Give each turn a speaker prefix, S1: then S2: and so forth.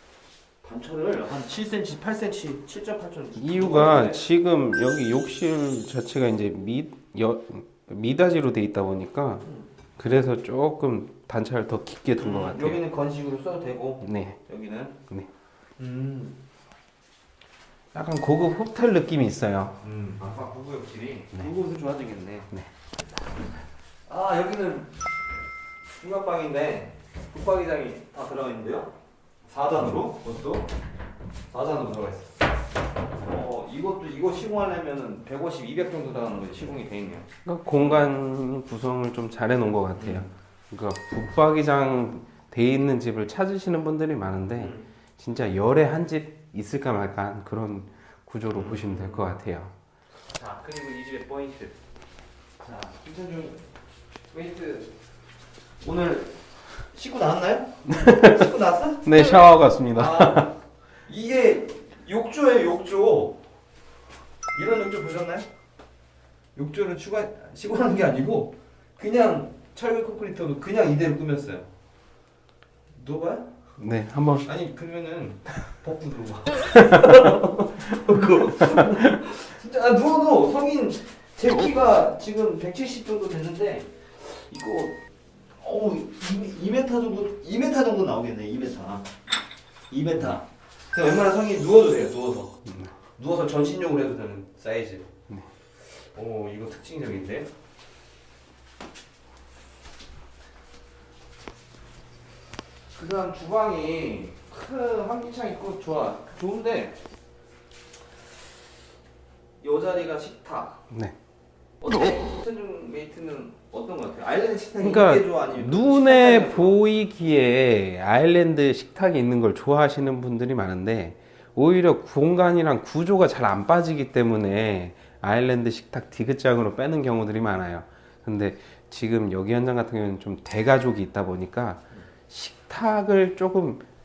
S1: 단차를 한 7cm, 8cm, 7.8cm.
S2: 이유가 지금 여기 욕실 자체가 이제 미, 여, 미닫이로 돼 있다 보니까 그래서 조금 단차를 더 깊게 둔 것 같아요.
S1: 여기는 건식으로 써도 되고
S2: 네,
S1: 여기는
S2: 네.
S1: 음.
S2: 약간 고급 호텔 느낌이 있어요.
S1: 음. 아까 부부 욕실이
S2: 네.
S1: 부부도 좋아지겠네.
S2: 네.
S1: 아 여기는 중간방인데 붙박이장이 다 들어가 있는데요. 4단으로 그것도 4단으로 들어가 있어. 어 이것도 이거 시공하려면은 150, 200 정도 들어가는 거지 시공이 돼 있네요.
S2: 그러니까 공간 구성을 좀 잘 해놓은 것 같아요. 그러니까 붙박이장 돼 있는 집을 찾으시는 분들이 많은데
S1: 음.
S2: 진짜 열에 한 집 있을까 말까 한 그런 구조로
S1: 음.
S2: 보시면 될 것 같아요.
S1: 자 그리고 이 집의 포인트. 자 김천중 포인트 오늘 씻고 나왔나요? 씻고 나왔어?
S2: 네, 샤워 같습니다.
S1: 아, 이게 욕조예요, 욕조. 이런 욕조 보셨나요? 욕조를 추가 시공하는 게 아니고 그냥 철근 콘크리트로 그냥 이대로 꾸몄어요. 누워봐요?
S2: 네, 한번
S1: 아니 그러면은 벗고. 벗고. 진짜 아, 누워도 성인 제 키가 지금 170 정도 됐는데 이거 어우 2, 2m 정도 2m 정도 나오겠네 2m 2m 그냥 웬만한 성인 누워도 돼요 누워서. 누워서 전신용으로 해도 되는 사이즈.
S2: 네.
S1: 오 이거 특징적인데? 그다음 주방이 큰 환기창 있고 좋아. 좋은데 요 자리가 식탁.
S2: 네.
S1: 어때? 김천중 메이트는 어떤 것 같아요? 아일랜드 식탁이
S2: 그러니까
S1: 이게 좋아 아니면
S2: 눈에? 보이기에 아일랜드 식탁이 있는 걸 좋아하시는 분들이 많은데 오히려 공간이랑 구조가 잘 안 빠지기 때문에 아일랜드 식탁 디귿장으로 빼는 경우들이 많아요. 근데 지금 여기 현장 같은 경우는 좀 대가족이 있다 보니까 식탁을 조금